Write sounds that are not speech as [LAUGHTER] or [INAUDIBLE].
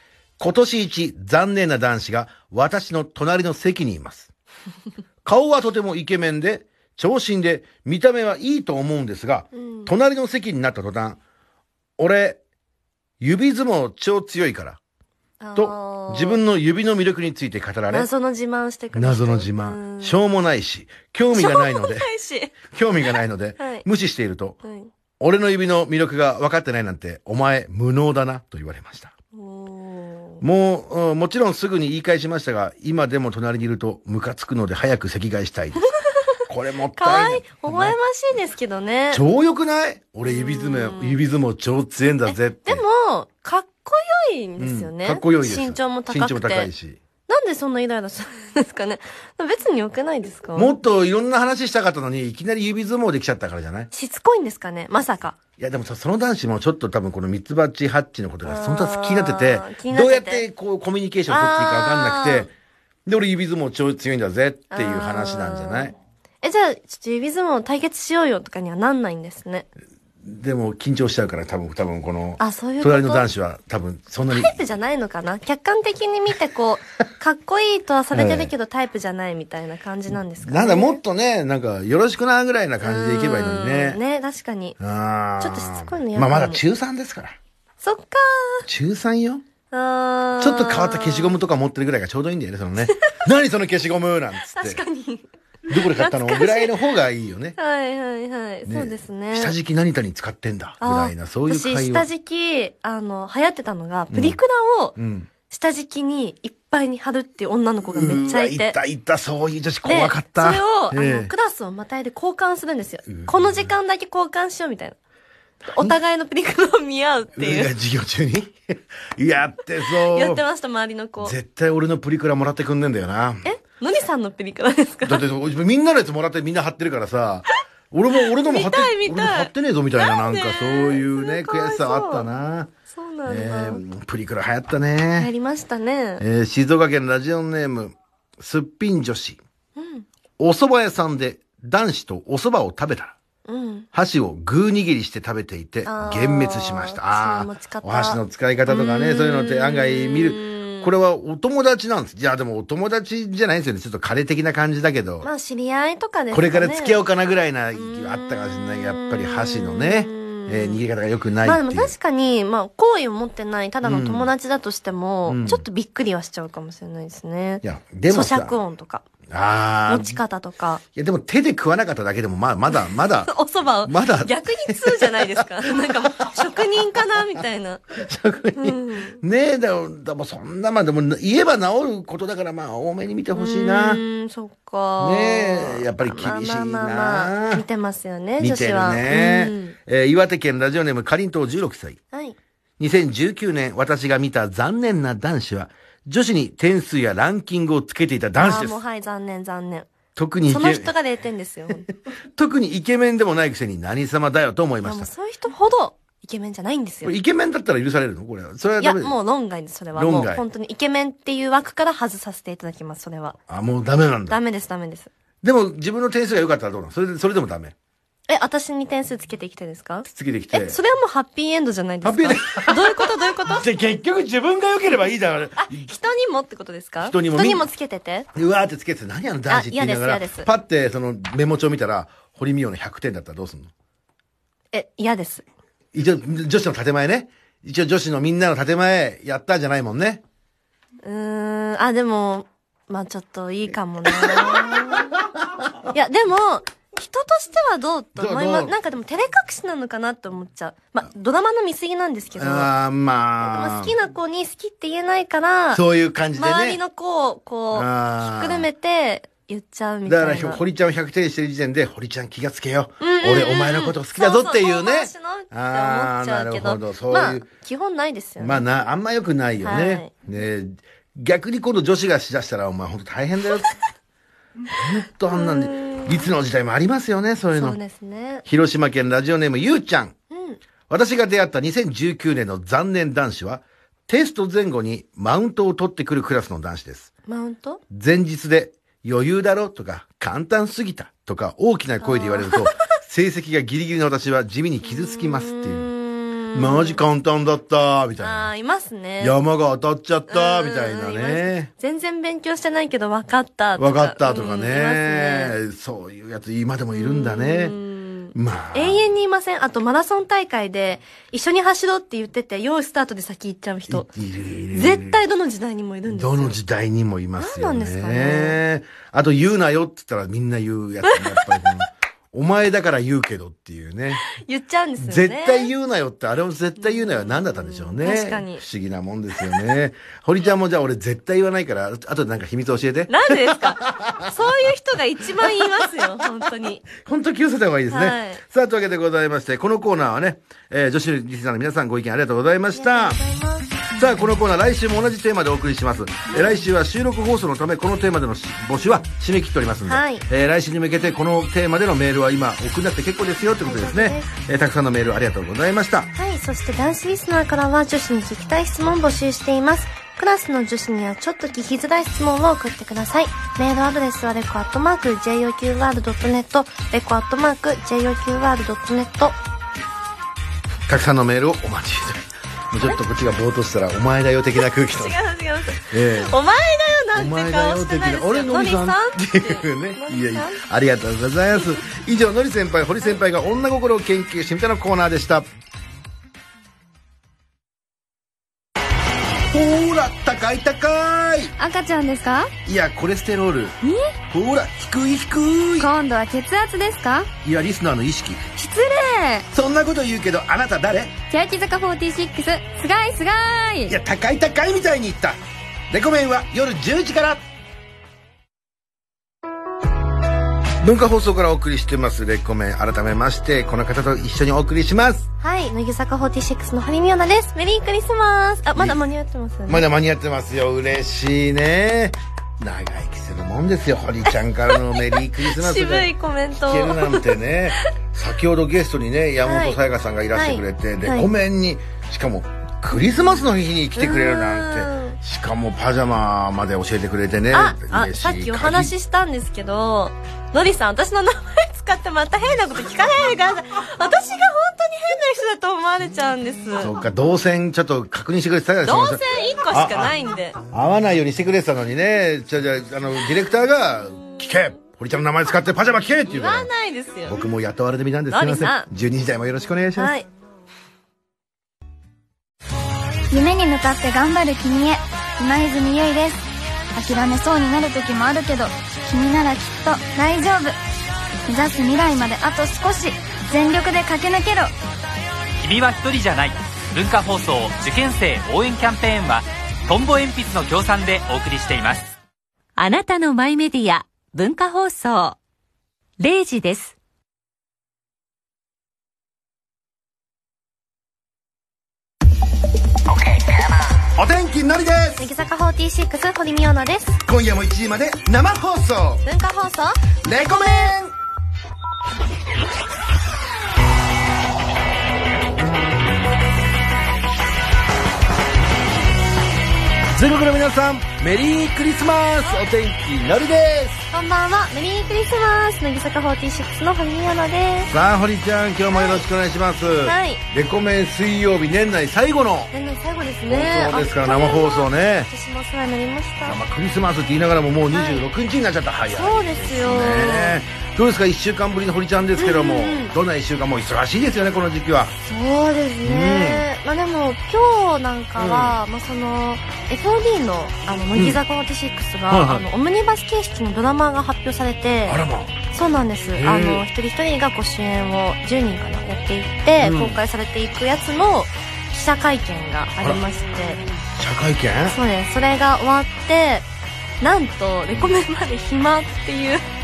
今年一残念な男子が私の隣の席にいます顔はとてもイケメンで長身で見た目はいいと思うんですが、うん隣の席になった途端俺指相撲超強いからと自分の指の魅力について語られ謎の自慢してくる人謎の自う慢んしょうもないし興味がないのでないし興味がないので、はい無視しているとはい俺の指の魅力が分かってないなんて、お前無能だな、と言われました。おーもう、うんもちろんすぐに言い返しましたが、今でも隣にいるとムカつくので早く席替えしたいです。 [LAUGHS] これもっかたわいないい。微笑ましいですけどね超良くない俺指相撲、指相撲超強いんだぜって。でもかっこよいんですよね、うんかっこ良いです。身長も高くて身長も高いし。なんでそんなイライラするんですかね別に良くないですかもっといろんな話したかったのに、いきなり指相撲できちゃったからじゃないしつこいんですかねまさかいやでもさ、その男子もちょっと多分このミツバチハッチのことがその他好きになっててあー気になっててどうやってこうコミュニケーションを取っていいかわかんなくてあ、で、俺指相撲超強いんだぜっていう話なんじゃないえじゃあちょっと指相撲対決しようよとかにはなんないんですねでも緊張しちゃうから多分、多分この、あそういうこと隣の男子は多分そんなに、タイプじゃないのかな客観的に見てこうかっこいいとはされてるけどタイプじゃないみたいな感じなんですかねなんだもっとね、なんかよろしくなぐらいな感じでいけばいいのにうねん。ね、確かに。あーちょっとしつこいのやまだあなまだ中3ですから。そっか中3よ。ー。ちょっと変わった消しゴムとか持ってるぐらいがちょうどいいんだよね、そのね。 [LAUGHS] 何その消しゴムなんつって。確かに。どこで買ったの懐かしぐいらいの方がいいよね。はいはいはい。そうですね。下敷き何々使ってんだぐあーらいな、そういう会話。私、下敷き、あの、流行ってたのが、プリクラをうん。下敷きにいっぱいに貼るっていう女の子がめっちゃいて。うわいたいた、そういう女子で怖かった。それを、あええの、クラスをまたいで交換するんですようわ。この時間だけ交換しようみたいな。お互いのプリクラを見合うっていいやう。授業中に [LAUGHS] やってそう。やってました、周りの子。絶対俺のプリクラもらってくんねえんだよな。えのりさんのプリクラですかだってそうみんなのやつもらってみんな貼ってるからさ、俺も、俺のも貼って、見たい見俺たいも貼ってねえぞみたいな、ななんんかでそういうね、それかわ悔いしそうさはあったな。そうなんだ。ねえプリクラ流行ったやね。りましたね。えー静岡県ラジオネーム、すっぴん女子。お蕎麦屋さんで男子とお蕎麦を食べたら、うん。箸をグー握りして食べていて、あー幻滅しました。ああその持ちー、方お箸の使い方とかね、うんそういうのって案外見る。これはお友達なんです。じゃあでもお友達じゃないんですよね。ちょっと彼的な感じだけど。まあ、知り合いとかですこかれね。から付き合おう。うかなぐらいな、あったかもしれないけどやっぱり箸のね、えうんー逃げ方が良くないまあでっもていう。確かに、まあ、好意を持ってない、ただの友達だとしても、うんちょっとびっくりはしちゃうかもしれないですね。いや、でも咀さ、嚼音とか、ああ、持ちい方とか、やでも手で食わなかっただけでも、まあ、まだ、まだ、 [LAUGHS] お蕎麦を。まだ逆に通じゃない [LAUGHS] ですか。なんかもう、職人かなみたいな。職人うん。ねえ、だでもそんな、まあでも言えば治ることだから、まあ多めに見てほしいなう。ーん、そっか。ねえやっぱり厳しいなまあまあまあまあ見てますよね、見女て子るは。ね、うんえー岩手県ラジオネームかりんとう16歳。はい。 2019年、私が見た残念な男子は、女子に点数やランキングをつけていた男子あでーすもう。はい、残念、残念。特にイそのケ人が0点ですよ。 [LAUGHS] い特にイケメンでもないくせに何様だよと思いまやしもうた。そういう人ほどイケメンじゃないんですこよ。れいイケメンだったら許されるのこれ。それはや、ダメです。もう論外です、それは。論も外う本当にイケメンっていう枠から外させていただきます、それは。あ、もうダメなんだダ。メです、ダメです。でも自分の点数が良かったらどうなのそれで、それでもダメ。え、私に点数つけてきてですか次できてえ、。それはもうハッピーエンドじゃないでハすかッピーエンドどういうことどうい [LAUGHS] うことで、結局自分が良ければいいだろ。人にもってことですか人にも人にもつけてて。うわーってつけてて、何あの男子って言いながあら嫌です嫌で、すパってそのメモ帳見たら、堀美桜の100点だったらどうすんのえ、嫌です。一応、女子の建前ね。一応女子のみんなの建前、やったんじゃないもんね。うーん、あ、でも、まあちょっといいか [LAUGHS] もな。いや、でも、人としてはどうと思いどうまどうす。なんかでも照れ隠しなのかなって思っちゃう。まあ、ドラマの見過ぎなんですけど、まあー、まああ。好きな子に好きって言えないから、そういう感じでね。周りの子をこう、ひあーっくるめて言っちゃうみたいだな。からひょ、堀ちゃんを100点してる時点で、堀ちゃん気がつけよ。うんうんうん俺、お前のこと好きだぞっていうね。そうそうそう思っちゃうけどあーなるほどそういうまあ、基本ないですよね。まあな、あんま良くないよね。はいねえ逆に今度女子がしだしたら、お前ほんと大変だよ。ほんとあんなんで、いつの時代もありますよね、そういうそのう。ですね。広島県ラジオネームゆうちゃん。うん。私が出会った2019年の残念男子は、テスト前後にマウントを取ってくるクラスの男子です。マウント前日で余裕だろとか簡単すぎたとか大きな声で言われる [LAUGHS] と成績がギリギリの私は地味に傷つきますっていう。うーんマジ簡単だったみたいあな。あ、いますね。山が当たっちゃったうんみたいなますね。全然勉強してないけど分かったとわかったとかうんいますねね。そういうやつ今でもいるんだねう。んまあ。永遠にいません。あとマラソン大会で一緒に走ろうって言ってて、用意スタートで先行っちゃう人。いるいる絶対どの時代にもいるんですよ。どの時代にもいますよ何なんですかねね。あと言うなよって言ったらみんな言うやつねやっぱりこ [LAUGHS] のお前だから言うけどっていうね。言っちゃうんですよね。絶対言うなよって、あれを絶対言うなよは何だったんでしょうね。うん確かに不思議なもんですよね。 [LAUGHS] 堀ちゃんもじゃあ俺絶対言わないから、あとでなんか秘密教えて。なんでですかそういう人が一番言いますよ、本当に。本当気をつけた方がいいですね。はいさあ、というわけでございまして、このコーナーはね、えー女子リスナーの皆さんご意見ありがとうございました。さあ、このコーナー来週も同じテーマでお送りします。えー来週は収録放送のため、このテーマでのし募集は締め切っておりますので、はいえー来週に向けてこのテーマでのメールは今送んなくて結構ですよってことですね。はいえーたくさんのメールありがとうございました。はい、そして男子リスナーからは女子に聞きたい質問を募集しています。クラスの女子にはちょっと聞きづらい質問を送ってください。メールアドレスはレコアットマーク JOQR.net、レコアットマーク JOQR.net。たくさんのメールをお待ちしておりますちょっとこっちがぼーっとしたら、お前だよ的な空気と。違う違う。ええお前だおよなん前てだ顔よし的てないでな、すよ。俺のりさんのっていうね。 [LAUGHS] いやいや、ありがとうございます。以上、のり先輩、堀先輩が女心を研究してみたのコーナーでした。ほーら、高い高い赤ちゃんですかいや、コレステロール。ほーら、低い低い今度は血圧ですかいや、リスナーの意識。失礼そんなこと言うけど、あなた誰欅坂46すがいすがいいや、高い高いみたいに言った。レコメンは夜10時から。文化放送からお送りしてますレコメン改めましてこの方と一緒にお送りしますはい、乃木坂46のハリミオナです。メリークリスマス。あ、まだ間に合ってますよね。まだ間に合ってますよ嬉しいね長生きするもんですよ堀ちゃんからのメリークリスマス [LAUGHS] 渋がいコメント聞を。けるなんてね先ほどゲストにね山は本いさやかさんがいらしてくれて、はいレコメンにしかもクリスマスの日に来てくれるなうんてしかもパジャマまで教えてくれてねあ、あ嬉しいさっきお話ししたんですけど、のりさん、私の名前使ってまた変なこと聞かないでください。私が本当に変な人だと思われちゃうんです。そ動っか動線ちょっと確認してくれてたよ線1個しかないんで。合わないようにしてくれてたのにね、じゃあじゃあ、あの、ディレクターが、聞け堀ちゃんの名前使ってパジャマ聞けって言う言かわら。ないですよ。僕も雇われてみたんです。すいません。何12時台もよろしくお願いします。はい。夢に向かって頑張る君へ今泉ゆいです諦めそうになる時もあるけど君ならきっと大丈夫目指す未来まであと少し全力で駆け抜けろ君は一人じゃない文化放送受験生応援キャンペーンはトンボ鉛筆の協賛でお送りしていますあなたのマイメディア、文化放送。0時です。お天気のりです乃木坂46、堀美央奈です。今夜も1時まで生放送文化放送レコメン全国の皆さん、メリークリスマスお天気のりですこんばんは、メリークリスマス。乃木坂46の堀美央奈でさあ堀ちゃん今日もよろしくお願いしますはいレコメン水曜日年内最後のす。年内最後ですね。そうですからあっとい生う間放送。ね私もお世話になりました。まあクリスマスって言いながらももう26日になっちゃった、早いそうですよ。ねどうですか1週間ぶりの堀ちゃんですけども、うんうんうんどんな1週間も忙しいですよねこの時期はそうですね、まあでも今日なんかは、まあその FOD のあの乃木坂46が、はいはいあのオムニバス形式のドラマが発表されてあらまそうなんですへーあの一人一人がご主演を10人かなやっていって、うん公開されていくやつの記者会見がありまして社会見そうですそれが終わってなんとレコメンまで暇っていう